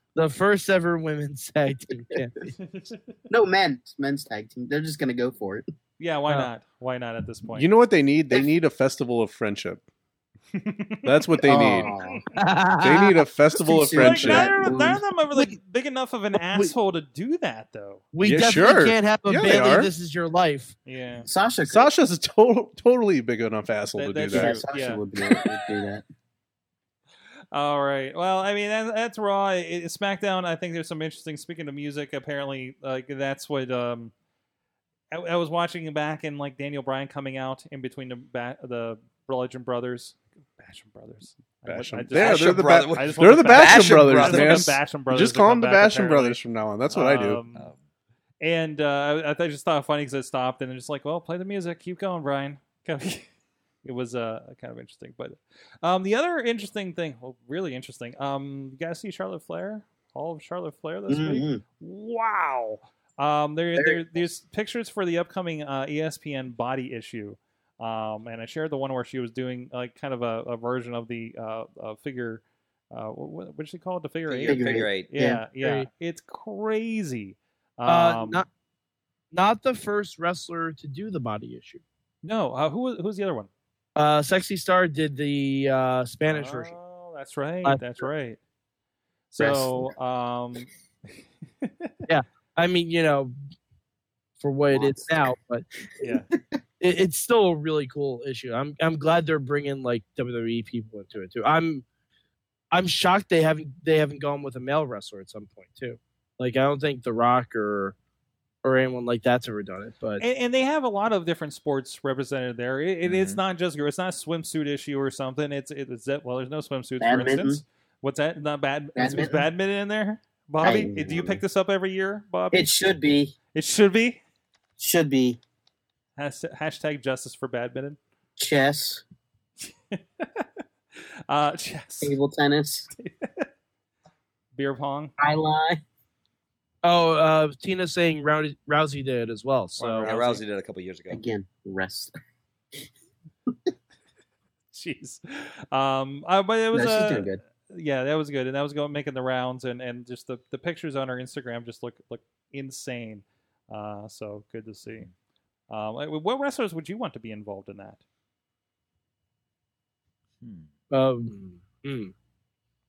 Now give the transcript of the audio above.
The first ever women's tag team champion. No, men, men's tag team. They're just gonna go for it. yeah. Why Uh, not? Why not at this point? You know what they need? They need a festival of friendship. That's what they need. Ah, They need a festival too of soon. Like, friendship. neither, Friendship. neither of them are like Wait. big enough of an Wait. asshole to do that, though. we Yeah, definitely sure. can't have a Yeah, they are. Bailey. This is your life. Yeah. Sasha. could- Sasha's a to- totally big enough asshole That- to do that's that. Yeah, true. Sasha Yeah. would, be, would do that. All right. Well, I mean, that, that's Raw. It- it- SmackDown. I think there's some interesting. Speaking of music, apparently, like that's what um, I, I was watching it back and like Daniel Bryan coming out in between the ba- the Bludgeon Brothers, Basham Brothers. I- I Basham. just- They're- they're the brother. I just They're want the the Basham Basham, brothers, I just want man. the Basham Brothers Just to call them come the back, Basham apparently. brothers from now on. That's what I do. Um, Oh. And uh, I, I just thought it funny because it stopped, and they're just like, "Well, play the music, keep going, Brian." Kind of- it was uh, kind of interesting, but um, the other interesting thing, well, really interesting. Um, you guys see Charlotte Flair? All of Charlotte Flair this Mm-hmm. week. Mhm. Wow. Um, there, Very there, there's pictures for the upcoming uh, ESPN body issue, um, and I shared the one where she was doing like kind of a, a version of the uh, uh, figure. Uh, what, what did she call it? The figure eight. Figure, figure eight. Yeah, yeah, Right. it's crazy. Um, uh, not not the first wrestler to do the body issue. no, uh, who who's the other one? Uh, Sexy Star did the uh, Spanish version. Oh, that's right. Uh, that's right. So, um, I mean, you know, for what it is now, but yeah, it, it's still a really cool issue. I'm I'm glad they're bringing like WWE people into it too. I'm I'm shocked they haven't they haven't gone with a male wrestler at some point too. Like I don't think The Rock or or anyone like that's ever done it. But and, and they have a lot of different sports represented there. It, it- It's Mhm. not just it's not a swimsuit issue or something. It's it- it's that well, there's no swimsuits Badminton. for instance. What's that? Not bad. Is, is Badminton. badminton in there, Bobby? Hey. Do you pick this up every year, Bobby? It should be. It should be Should be Has- hashtag justice for badminton. chess, Uh, chess, table tennis, beer pong. high line. oh, uh, Tina's saying Rousey, Rousey did it as well. So Yeah, Rousey did a couple years ago. Again, wrestler. Jeez. Um, uh, but it was no, she's uh, doing good. yeah, that was good, and that was going making the rounds, and and just the the pictures on her Instagram just look look insane. Uh, so good to see. Um, like, what wrestlers would you want to be involved in that? Hmm. Um, Hmm. mm.